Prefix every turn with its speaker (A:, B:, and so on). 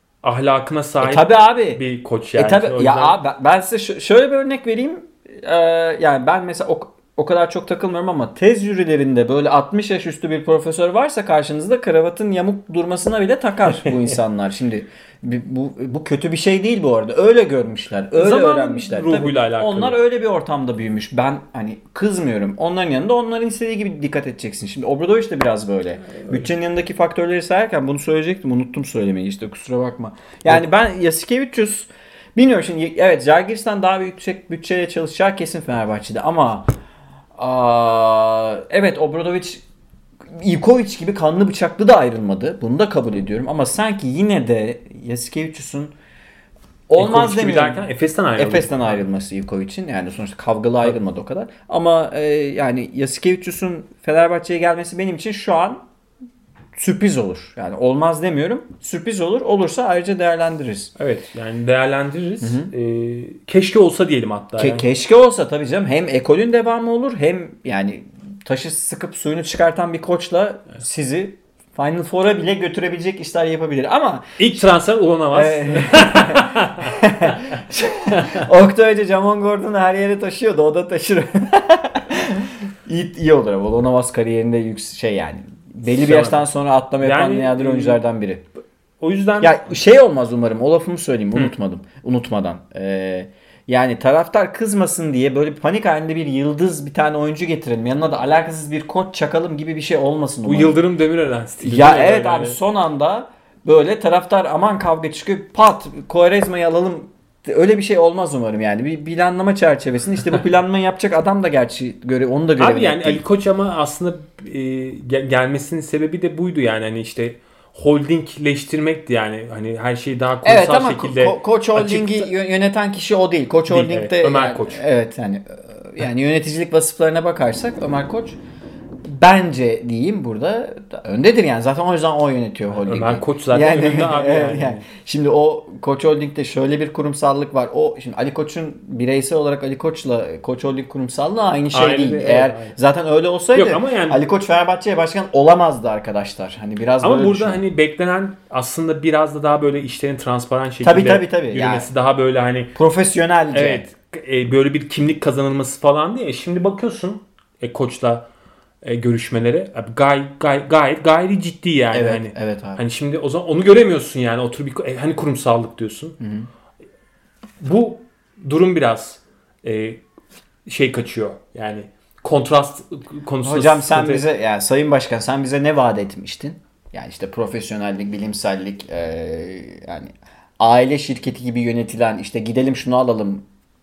A: ahlakına
B: E
A: sahip
B: tabi abi.
A: bir koç yani.
B: E tabi
A: O
B: ya
A: yüzden-
B: abi ben- size şöyle bir örnek vereyim. Ee, yani ben mesela o, o kadar çok takılmıyorum ama tez jürilerinde böyle 60 yaş üstü bir profesör varsa karşınızda kravatın yamuk durmasına bile takar bu insanlar. Şimdi bu bu kötü bir şey değil bu arada. Öyle görmüşler. Öyle
A: Zamanın
B: öğrenmişler.
A: ruhuyla
B: Tabii
A: alakalı.
B: Onlar öyle bir ortamda büyümüş. Ben hani kızmıyorum. Onların yanında onların istediği gibi dikkat edeceksin. Şimdi Obradoviç de biraz böyle. Bütçenin yanındaki faktörleri sayarken bunu söyleyecektim. Unuttum söylemeyi işte kusura bakma. Yani ben Yasikevicius bilmiyorum şimdi evet Jalgiris'ten daha büyük bütçeyle çalışacağı kesin Fenerbahçe'de ama aa, evet Obradoviç Ivkovic gibi kanlı bıçaklı da ayrılmadı. Bunu da kabul ediyorum ama sanki yine de Yasikevicius'un olmaz
A: Ivkovic
B: demiyorum.
A: derken Efes'ten ayrıldı.
B: Efes'ten ayrılması Ivkovic'in yani sonuçta kavgalı ayrılmadı o kadar. Ama e, yani Yasikevicius'un Fenerbahçe'ye gelmesi benim için şu an sürpriz olur. Yani olmaz demiyorum. Sürpriz olur. Olursa ayrıca değerlendiririz.
A: Evet yani değerlendiririz. Ee, keşke olsa diyelim hatta.
B: Ke-
A: yani.
B: keşke olsa tabii canım. Hem ekolün devamı olur hem yani taşı sıkıp suyunu çıkartan bir koçla sizi Final Four'a bile götürebilecek işler yapabilir. Ama
A: İlk transfer ulanamaz.
B: Ee, Oktay Hoca Jamon Gordon'u her yere taşıyordu. O da taşır. iyi, iyi olur ama. Olamaz kariyerinde yüks şey yani. Belli bir yaştan sonra atlama yapan
A: Yani,
B: nadir
A: e,
B: oyunculardan biri.
A: O yüzden
B: Ya şey olmaz umarım. O lafımı söyleyeyim. Unutmadım. Unutmadan. Ee, yani taraftar kızmasın diye böyle panik halinde bir yıldız bir tane oyuncu getirelim. Yanına da alakasız bir koç çakalım gibi bir şey olmasın
A: bu
B: umarım.
A: Yıldırım Demirören stili.
B: Ya evet
A: Böyle
B: abi son anda böyle taraftar aman kavga çıkıyor pat Quaresma'yı alalım öyle bir şey olmaz umarım yani. Bir planlama çerçevesinde işte bu planlamayı yapacak adam da gerçi göre onu da görevi
A: Abi yani Ali Koç ama aslında e, gel- gelmesinin sebebi de buydu yani hani işte holdingleştirmekti yani hani her şeyi daha kurumsal
B: Evet ama
A: şekilde
B: Ko- Koç Holding'i
A: açıkta-
B: yö- yöneten kişi o değil. Koç
A: Değil,
B: Holding'de
A: evet. Ömer
B: yani-
A: Koç.
B: Evet yani yani yöneticilik vasıflarına bakarsak Ömer Koç bence diyeyim burada öndedir yani. Zaten o yüzden o yönetiyor Holding'i.
A: Ömer Koç zaten önünde abi
B: evet,
A: yani.
B: Şimdi o Koç Holding'de şöyle bir kurumsallık var. O şimdi Ali Koç'un bireysel olarak Ali Koç'la Koç Holding kurumsallığı aynı şey
A: Aynı
B: değil. Eğer
A: evet, aynı.
B: zaten öyle olsaydı
A: Yok ama yani-
B: Ali Koç Fenerbahçe'ye başkan olamazdı arkadaşlar. Hani biraz
A: Ama burada
B: düşünün.
A: hani beklenen aslında biraz da daha böyle işlerin transparan şekilde
B: Tabii, tabii, tabii.
A: yürümesi
B: Yani-
A: daha böyle hani
B: profesyonelce.
A: evet e, böyle bir kimlik kazanılması falan diye. Şimdi bakıyorsun e, koçla e, görüşmelere abi gay, gay, gayet gayri ciddi yani
B: Evet,
A: hani.
B: evet abi.
A: Hani şimdi o zaman onu göremiyorsun yani otur bir e, hani kurumsallık diyorsun. Bu durum biraz e, şey kaçıyor. Yani kontrast konusunda
B: Hocam sen
A: sıkıntı-
B: bize yani Sayın Başkan sen bize ne vaat etmiştin? Yani işte profesyonellik, bilimsellik, eee, yani aile şirketi gibi yönetilen işte gidelim şunu alalım